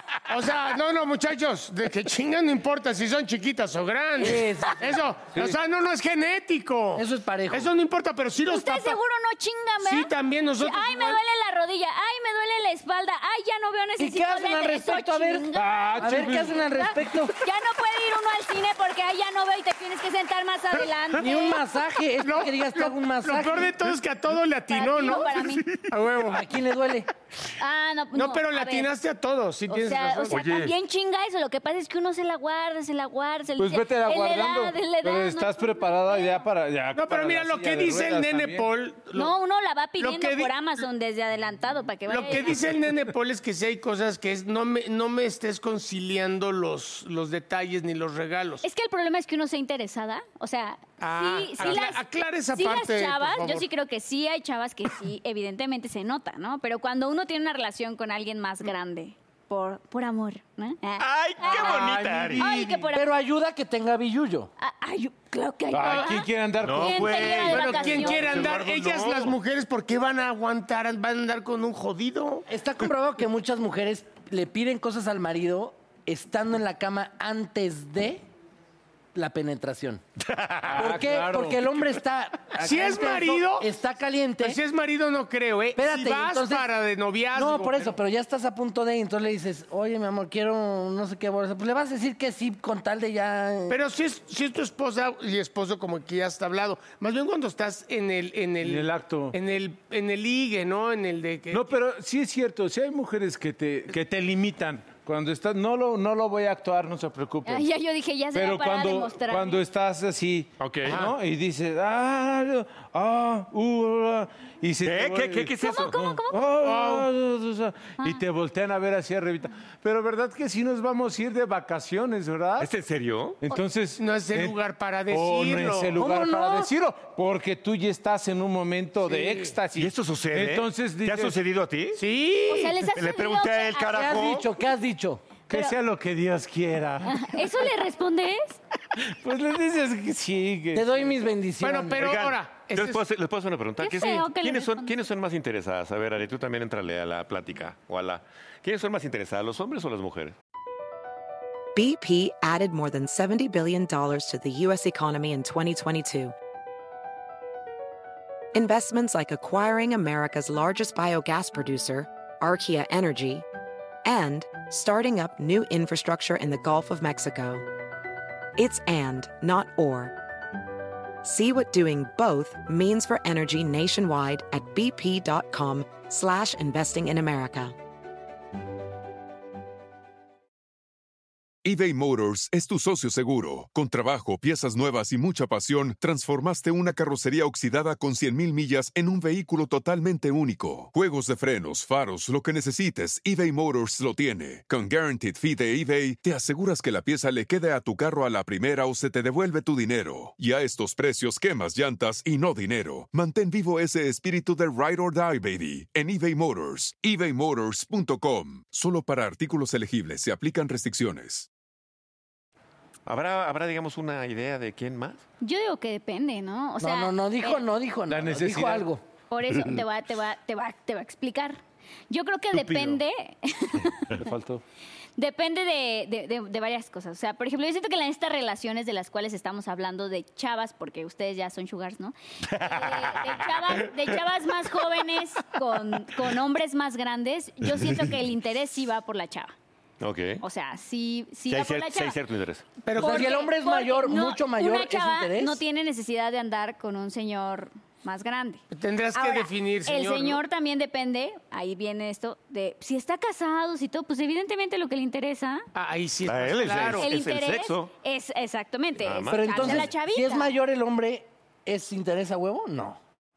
O sea, no, no, muchachos, de que chingan no importa si son chiquitas o grandes. Sí, sí, Eso, o sea, no, no es genético. Eso es parejo. Eso no importa, pero sí los Usted tapa. seguro no chinga, ¿verdad? Sí, también nosotros Ay, me igual. duele la rodilla. Ay, me duele la espalda. Ay, ya no veo ¿Y necesito qué hacen al lentes. respecto? A Oh, ver, chinga. a ver, ¿qué hacen al Ah, respecto? Ya no puede ir uno al cine porque ahí ya no veo y te tienes que sentar más adelante. Ni un masaje, es que digas te hago un Lo masaje. peor de todo es que a todo le Para atinó, ti, ¿no? Para mí. A huevo. ¿A quién le duele? Ah, no, No, pero le a ver. atinaste a todos, sí O tienes sea, razón. o sea Oye. también chinga eso. Lo que pasa es que uno se la guarda, se la guarda, se Pues se- vete él le da, aguardando. él le da, pero no estás es- preparada ya para. Ya no, para pero mira la lo silla que de dice el ruedas nene también. Paul. lo- No, uno la va lo pidiendo que di- por Amazon desde adelantado para que vaya. Lo que dice el nene Paul es que sí hay cosas que es no me, no me estés conciliando los, los detalles ni los regalos. Es que el problema es que uno sea interesada. O sea, Ah, sí, sí acla- las, aclara esa sí parte, las chavas, por favor. yo sí creo que sí hay chavas que sí, evidentemente se nota, ¿no? Pero cuando uno tiene una relación con alguien más Mm. grande, por, por amor, ¿no? Ah. ¡Ay, qué bonita, Ari! Ay, que por amor. Pero ayuda que tenga billuyo. Ah, Ay, claro que hay. Ay, ¿verdad? ¿quién quiere andar No, con.? ¿Quién te güey. lleva de Bueno, ¿quién vacaciones? quiere andar? Eduardo, Ellas, no. las mujeres, ¿por qué van a aguantar? ¿Van a andar con un jodido? Está comprobado que muchas mujeres le piden cosas al marido estando en la cama antes de la penetración. ¿Por qué? claro. Porque el hombre está... Si es acá intenso, marido- Está caliente. Pero Pues si es marido, no creo, ¿eh? Espérate, si vas entonces- para de noviazgo. No, por eso, pero ya estás a punto de, entonces le dices, oye, mi amor, quiero no sé qué bolsa. Pues le vas a decir que sí, con tal de ya... Pero si es, si es tu esposa y esposo, como que ya está hablado. Más bien cuando estás en el... En el, En el acto. En el, en el ligue, ¿no? En el de que... No, pero sí es cierto, si hay mujeres que te, que te limitan. Cuando estás, no lo, no lo voy a actuar, no se preocupe. Ay, ya yo dije, ya se Pero va para cuando, demostrar. cuando estás así, Ok. ¿no? Y dices, ah, no, ah, uh, ah", y se te ¿Qué? vol- ¿Qué? ¿Qué? ¿Qué es eso? ¿Cómo, cómo, cómo? Ah, ah, ah, Y te voltean a ver así arribita. Pero verdad que sí nos vamos a ir de vacaciones, ¿verdad? ¿Es en serio? Entonces No es el en- lugar para o pues, eh, oh, no es decirlo. el lugar ¿Cómo para no? decirlo, porque tú ya estás en un momento de éxtasis. ¿Y esto sucede? ¿eh? Entonces ¿Te ha dices, sucedido a ti? Sí. O sea, les has Le pregunté a él, ¿Qué carajo. has dicho? ¿Qué has dicho? que sea lo que Dios quiera. ¿Eso le respondes? Pues le dices que sí, que Te doy mis bendiciones. Bueno, pero Oigan, ahora... yo ese les puedo, hacer, les puedo hacer una pregunta. Qué ¿Quién- feo que le ¿Quiénes, son, respondas. ¿Quiénes son más interesadas? A ver, Ari, tú también entrale a la plática o a la... ¿Quiénes son más interesadas, los hombres o las mujeres? BP added more than $70 billion to the U.S. economy in 2022. Investments like acquiring America's largest biogas producer, Archaea Energy, and starting up new infrastructure in the Gulf of Mexico. It's and, not or. See what doing both means for energy nationwide at bp.com slash investing in America. eBay Motors es tu socio seguro. Con trabajo, piezas nuevas y mucha pasión, transformaste una carrocería oxidada con 100.000 millas en un vehículo totalmente único. Juegos de frenos, faros, lo que necesites, eBay Motors lo tiene. Con Guaranteed Fee de eBay, te aseguras que la pieza le quede a tu carro a la primera o se te devuelve tu dinero. Y a estos precios, quemas llantas y no dinero. Mantén vivo ese espíritu de Ride or Die, baby, en eBay Motors. ebaymotors.com. Solo para artículos elegibles se aplican restricciones. ¿Habrá, ¿Habrá, digamos, una idea de quién más? Yo digo que depende, ¿no? O sea, no, no, no, dijo, eh, no, dijo, no, la no, dijo necesidad. algo. Por eso te va, te va, te va, te va a explicar. Yo creo que depende, le faltó. depende de, de- de- de varias cosas. O sea, por ejemplo, yo siento que en estas relaciones de las cuales estamos hablando de chavas, porque ustedes ya son sugars, ¿no? Eh, de, chavas, de chavas más jóvenes con, con hombres más grandes, yo siento que el interés sí va por la chava. Ok. O sea, sí, sí, Sí va hay, por cier- la sí hay chava. cierto interés. Pero Porque- si el hombre es porque mayor, no- mucho mayor, una chava ¿es interés? no tiene necesidad de andar con un señor más grande. Tendrás que Ahora, definir, señor. El ¿no? señor también depende, ahí viene esto, de si está casado, si todo, pues evidentemente lo que le interesa. Ah, ahí sí. A está él es- claro. es- el interés sexo. es exactamente. Nada es más. Pero hacia entonces, la chavita. si es mayor el hombre, ¿es interés a huevo? No.